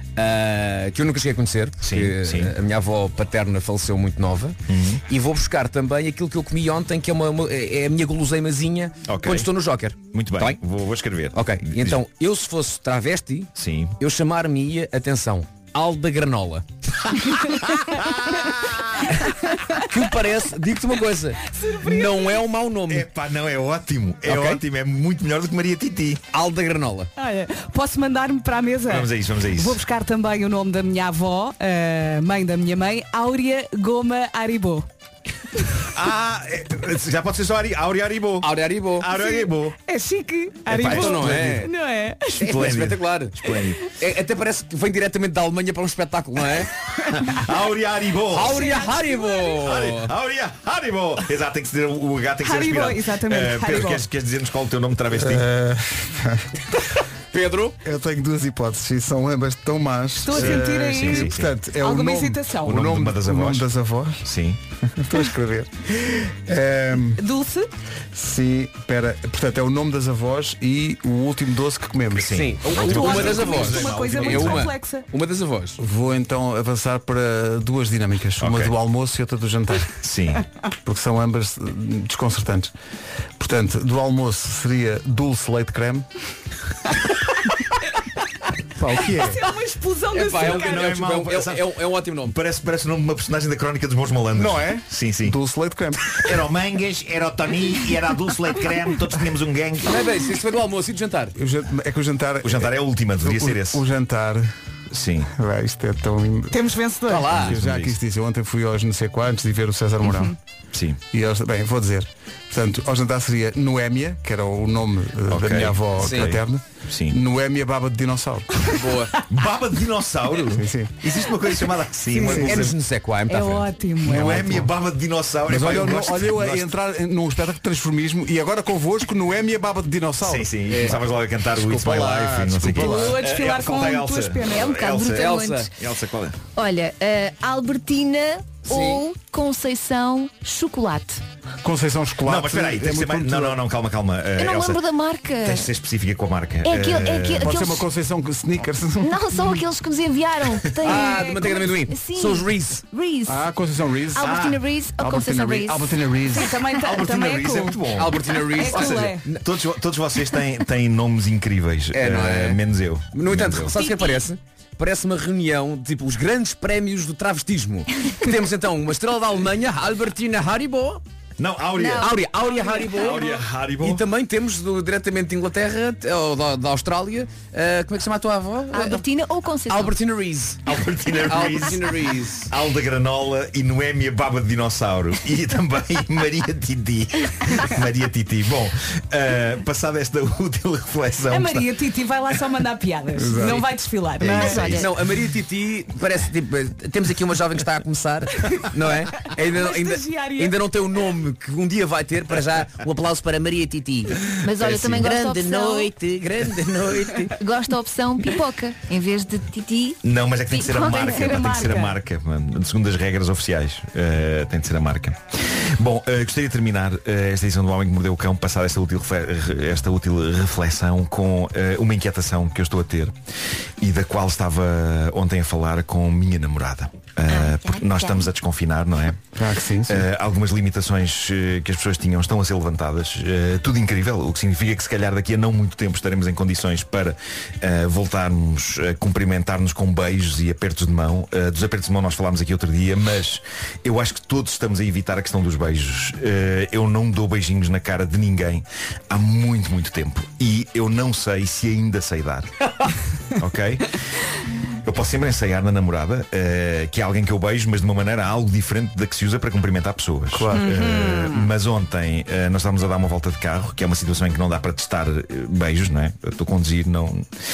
ah, que eu nunca cheguei a conhecer, porque Sim, sim. Uhum. a minha avó paterna faleceu muito nova. E vou buscar também aquilo que eu comi ontem, que é, uma, uma- é a minha goloseimazinha Ok. quando estou no Joker. Muito bem, Tá bem? Vou, vou escrever. Ok, Diz- então eu se fosse travesti, Sim. eu chamar-me-ia, atenção, Alda Granola. que parece, digo-te uma coisa, não é um mau nome. Epá, não, é ótimo. É Ok. ótimo, é muito melhor do que Maria Titi. Alda Granola. Olha, Ah, é. posso mandar-me para a mesa? Vamos a isso, vamos a isso. Vou buscar também o nome da minha avó, eh, mãe da minha mãe, Áurea Goma Aribô. Ah, é, já pode ser só Ari, Auri Aribo. Áurea Aribo. Auri Aribo. É chique, Aribô. então não é. Não é? É espetacular. É, até parece que vem diretamente da Alemanha para um espetáculo, não é? Auri Aribo. Áurea Haribo! Oh. Áurea Haribo! Exato, tem que ser o H tem que ser Haribo, aspirado. exatamente, Eh, Pedro, Haribo. queres, queres dizer-nos qual o teu nome de travesti? Eh, Pedro? Eu tenho duas hipóteses e são ambas tão más. Eh, Estou a sentir aí sim, sim. Portanto, é alguma o nome, hesitação. O nome, de uma das o nome avós. das avós. Sim. Estou a escrever. Ehm, Dulce, sim, espera. Portanto, é o nome das avós e o último doce que comemos. Sim. tu Uma achas das que comeste avós. uma coisa É muito uma. complexa. Uma das avós. Vou então avançar para duas dinâmicas. Uma Ok. do almoço e outra do jantar. Sim. Porque são ambas eh, desconcertantes. Portanto, do almoço seria dulce leite creme. Pá, o que é? Isso é uma explosão de Epá, é, um, açúcar. não, é, mau, é um- é um- é um ótimo nome. Parece, parece o nome de uma personagem da crónica dos bons malandros. Não é? Sim, sim. Dulce leite creme. Era o Mangas, era o Tony e era a Dulce Leite Creme, todos tínhamos um gangue. Não é bem, isso foi do almoço e do jantar. O jan- É que o jantar. O jantar é a última, deveria o- ser esse. O jantar. Sim. Vai, isto é tão lindo. Temos vencedor. Tá Está lá. Eu Ah, já aqui se disse, eu ontem fui aos não sei quantos e ver o César Mourão. Uhum. Sim. E eles, bem, vou dizer. Portanto, ao jantar seria Noémia, que era o nome eh, Ok. da minha avó Sim. paterna. Sim. Noémia Baba de Dinossauro. Boa. Baba de dinossauro? Sim, sim. Existe uma coisa chamada assim, uma É coisa. nos no Sequaim, É está ótimo. Não é minha baba de dinossauro. Mas Epá, olha, eu, gosto- olha eu a gosto. entrar num espetáculo de transformismo e agora convosco Noémia Baba de Dinossauro. Sim, É. sim. E começavas logo a cantar o It's Desculpa My lá, Life e não sei o quê. desculpa lá. Eu a desfilar Eh, com falta a duas Elsa. penas. É um bocado Elsa, brutamontes. Elsa. Elsa, qual é? Olha, eh, Albertina ou Conceição Chocolate. Conceição Chocolate. Não, mas espera aí, é tens de ser muito mais... Não, cultural. não, não, calma, calma. eh, Eu não Elsa, lembro da marca. Tens de ser específica com a marca. Eh, É aquele, é aquele, Pode ser aqueles... uma Conceição Sneakers. Não, são aqueles que nos enviaram. que têm- Ah, de manteiga de amendoim. Sim. São os Reese. Reese. Ah, Conceição Reese. Albertina Ah, Reese ou Albertina Conceição Reese. Reese? Albertina Reese. Também, tá- Albertina também é Reese é cool. muito bom. Albertina Reese. É Ou seja, culé. Todos, todos vocês têm, têm nomes incríveis, É, não é? eh, menos eu. No entanto, Menos eu. sabes quem aparece? parece uma reunião de, tipo os grandes prémios do travestismo. Que temos então uma estrela da Alemanha, Albertina Haribo. Não, Áurea. Não. Áurea, Áurea Haribo. Áurea Haribo. E também temos do, diretamente de Inglaterra, t- ou da, da Austrália, eh, como é que se chama a tua avó? Albertina ou Conceição? Albertina Reese. Albertina Reese. Albertina Reese. Alda Granola e Noémia Baba de Dinossauro. E também Maria Titi. Maria Titi. Bom, uh, passada esta útil reflexão. A que está- Maria Titi vai lá só mandar piadas. um Exato. Não vai desfilar. É Ah, mas isso, é isso. Não, a Maria Titi parece tipo, eh, temos aqui uma jovem que está a começar, não é? Ainda, não- Uma ainda, estagiária. ainda não tem o nome que um dia vai ter, para já um aplauso para Maria Titi. Mas olha, É assim. também gosto da Grande opção. noite, grande noite. Gosto da opção pipoca, em vez de titi. Não, mas é que tem que ser a Pipoca. marca, pá, tem que ser a marca, mano. segundo as regras oficiais, eh, tem de ser a marca. Bom, eh, gostaria de terminar eh, esta edição do Homem que Mordeu o Cão, passada esta útil, refle- esta útil reflexão com eh, uma inquietação que eu estou a ter e da qual estava ontem a falar com a minha namorada. Eh, porque nós estamos a desconfinar, não é? Claro que sim. sim. Eh, algumas limitações eh, que as pessoas tinham estão a ser levantadas. Eh, tudo incrível, o que significa que se calhar daqui a não muito tempo estaremos em condições para eh, voltarmos a cumprimentar-nos com beijos e apertos de mão. Eh, dos apertos de mão nós falámos aqui outro dia, mas eu acho que todos estamos a evitar a questão dos beijos. Eh, eu não dou beijinhos na cara de ninguém há muito, muito tempo. E eu não sei se ainda sei dar. ok? Eu posso sempre ensaiar na namorada eh, que é alguém que eu beijo, mas de uma maneira algo diferente da que se usa para cumprimentar pessoas. Claro. mas ontem eh, nós estávamos a dar uma volta de carro, que é uma situação em que não dá para testar eh, beijos, não é? Eu Estou a conduzir, não.